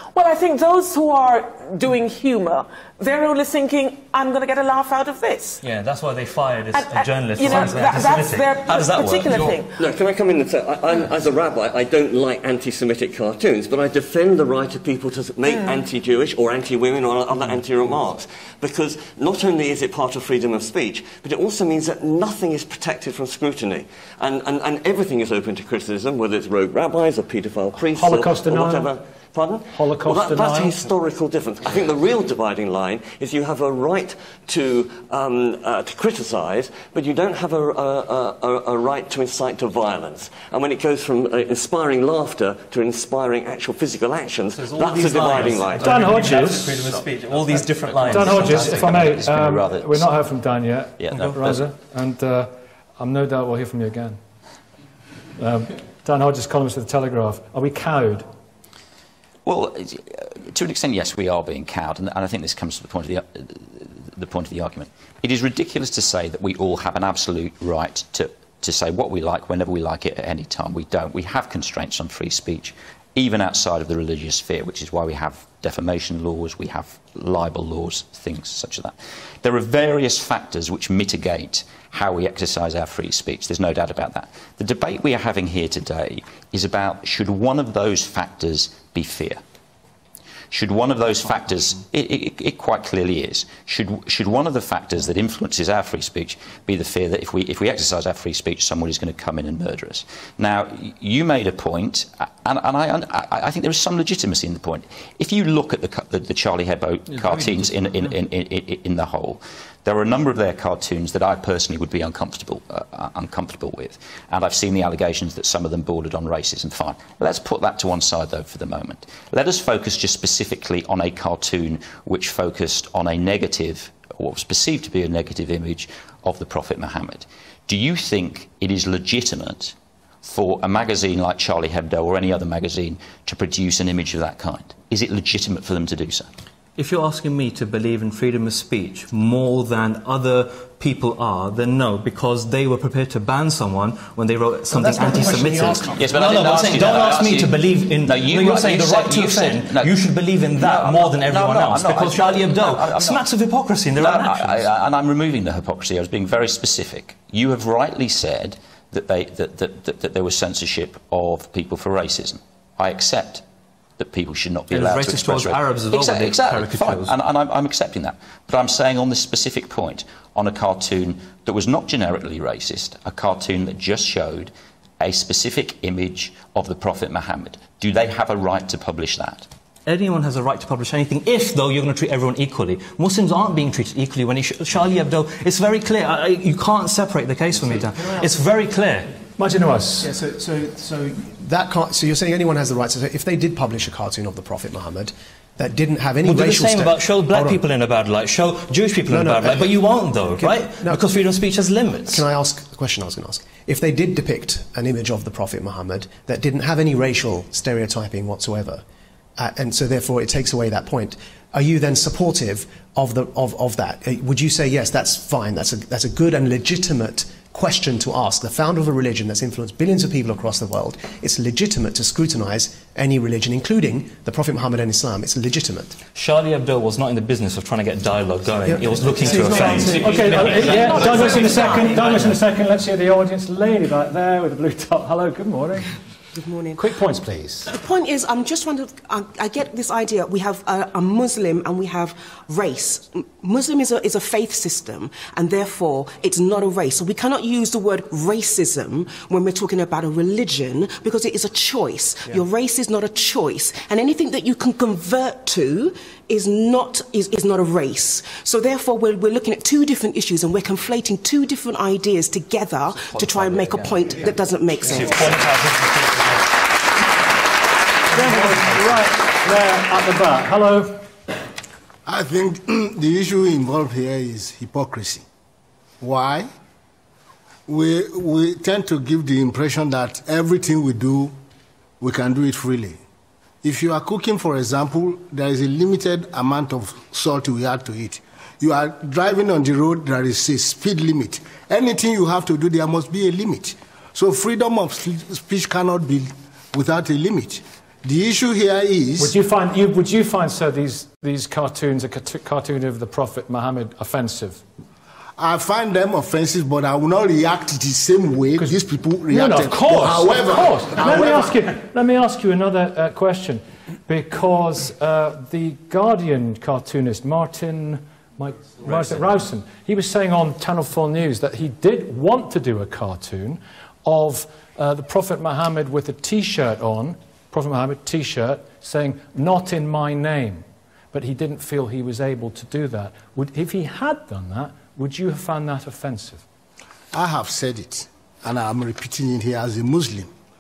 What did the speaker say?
Well, I think those who are doing humor, they're only thinking, I'm going to get a laugh out of this. Yeah, that's why they fired a, And- a journalist you know, that- that's their How does that particular work? thing. No, can I come in and say, I, I'm, mm. as a rabbi, I don't like anti-Semitic cartoons, but I defend the right of people to make mm. anti-Jewish or anti-women or other mm. anti-remarks, because not only is it part of freedom of speech, but it also means that nothing is protected from scrutiny, and, and, and everything is open to criticism, whether it's rogue rabbis or paedophile priests Holocaust or, or denial. whatever. Pardon? Holocaust well, that, denial? That's a historical difference. I think the real dividing line is you have a right to, um, uh, to criticise, but you don't have a, a, a, a, right to incite to violence. And when it goes from uh, inspiring laughter to inspiring actual physical actions, so that's a dividing line. Dan Hodges. Freedom of speech, all these different lines. Dan Hodges, if I may, um, we're not heard from Dan yet, yeah, no, Raza, and uh, I'm no doubt we'll hear from you again. Um, Dan Hodges, columnist of The Telegraph. Are we cowed? Well, to an extent, yes, we are being cowed, and, and I think this comes to the point of the, uh, the point of the argument. It is ridiculous to say that we all have an absolute right to, to say what we like whenever we like it at any time. We don't. We have constraints on free speech, even outside of the religious sphere, which is why we have defamation laws, we have libel laws, things such as that. There are various factors which mitigate how we exercise our free speech. There's no doubt about that. The debate we are having here today is about should one of those factors be fear? Should one of those factors, it, it, it, quite clearly is, should, should one of the factors that influences our free speech be the fear that if we, if we exercise our free speech, someone is going to come in and murder us? Now, you made a point, and, and I, I, think there is some legitimacy in the point. If you look at the, the, the Charlie Hebdo cartoons in, in, in, in, in the whole, there are a number of their cartoons that I personally would be uncomfortable, uh, uh, uncomfortable with. And I've seen the allegations that some of them bordered on racism. Fine. Let's put that to one side, though, for the moment. Let us focus just specifically on a cartoon which focused on a negative, or what was perceived to be a negative image of the Prophet Muhammad. Do you think it is legitimate for a magazine like Charlie Hebdo or any other magazine to produce an image of that kind? Is it legitimate for them to do so? If you're asking me to believe in freedom of speech more than other people are, then no, because they were prepared to ban someone when they wrote something anti-Semitic. Yes, but no, no, no, I'm saying, don't ask me to believe in. No, you, no, you're saying the right to offend. No, you should believe in that no, more than everyone no, else, because Charlie Hebdo smacks of hypocrisy in their own actions. I, I, and I'm removing the hypocrisy. I was being very specific. You have rightly said that, they, that, that, that, that there was censorship of people for racism. I accept that people should not be and allowed to express towards Arabs as well. Exactly, exactly fine. And, and I'm, I'm, accepting that. But I'm saying on this specific point, on a cartoon that was not generically racist, a cartoon that just showed a specific image of the Prophet Muhammad, do they have a right to publish that? Anyone has a right to publish anything if, though, you're going to treat everyone equally. Muslims aren't being treated equally. When you sh- Charlie Hebdo, it's very clear. I, you can't separate the case for me, Dan. It's very clear. Martin us. Yeah, so, so, so, that so you're saying anyone has the right to say, if they did publish a cartoon of the Prophet Muhammad that didn't have any we'll racial... do the same about show black people in a bad light, show Jewish people no, in a bad light, but uh, you won't though, can, right? No, because freedom of speech has limits. Can I ask the question I was going to ask? If they did depict an image of the Prophet Muhammad that didn't have any racial stereotyping whatsoever, uh, and so therefore it takes away that point, are you then supportive of, the, of, of that? Uh, would you say, yes, that's fine, that's a, that's a good and legitimate question to ask. The founder of a religion that's influenced billions of people across the world, it's legitimate to scrutinize any religion, including the Prophet Muhammad and Islam. It's legitimate. Charlie Hebdo was not in the business of trying to get dialogue going. Yeah. He was looking to offend. Okay, uh, yeah, Douglas in a second. Douglas in a second. Let's hear the audience. Lady back there with the blue top. Hello, good morning. Good morning. Quick points, please. The point is, I'm just wondering, I, I get this idea, we have a, a, Muslim and we have race. Muslim is a, is a faith system, and therefore it's not a race. So we cannot use the word racism when we're talking about a religion, because it is a choice. Yeah. Your race is not a choice. And anything that you can convert to is not, is, is not a race. So therefore, we're, we're looking at two different issues, and we're conflating two different ideas together to try and make a point that doesn't make sense right there at the back. Hello. I think the issue involved here is hypocrisy. Why? We, we tend to give the impression that everything we do, we can do it freely. If you are cooking, for example, there is a limited amount of salt you have to eat. You are driving on the road, there is a speed limit. Anything you have to do, there must be a limit. So freedom of speech cannot be without a limit. The issue here is. Would you find, you, would you find sir, these, these cartoons, a cartoon of the Prophet Muhammad, offensive? I find them offensive, but I will not react the same way these people react. No, no, of course. however, of course. However, let, me ask you, let me ask you another uh, question. Because uh, the Guardian cartoonist, Martin, Mike, Martin Rowson, he was saying on Channel 4 News that he did want to do a cartoon of uh, the Prophet Muhammad with a t shirt on Prophet Muhammad t shirt saying, Not in my name. But he didn't feel he was able to do that. Would, if he had done that, would you have found that offensive? I have said it, and I'm repeating it here as a Muslim,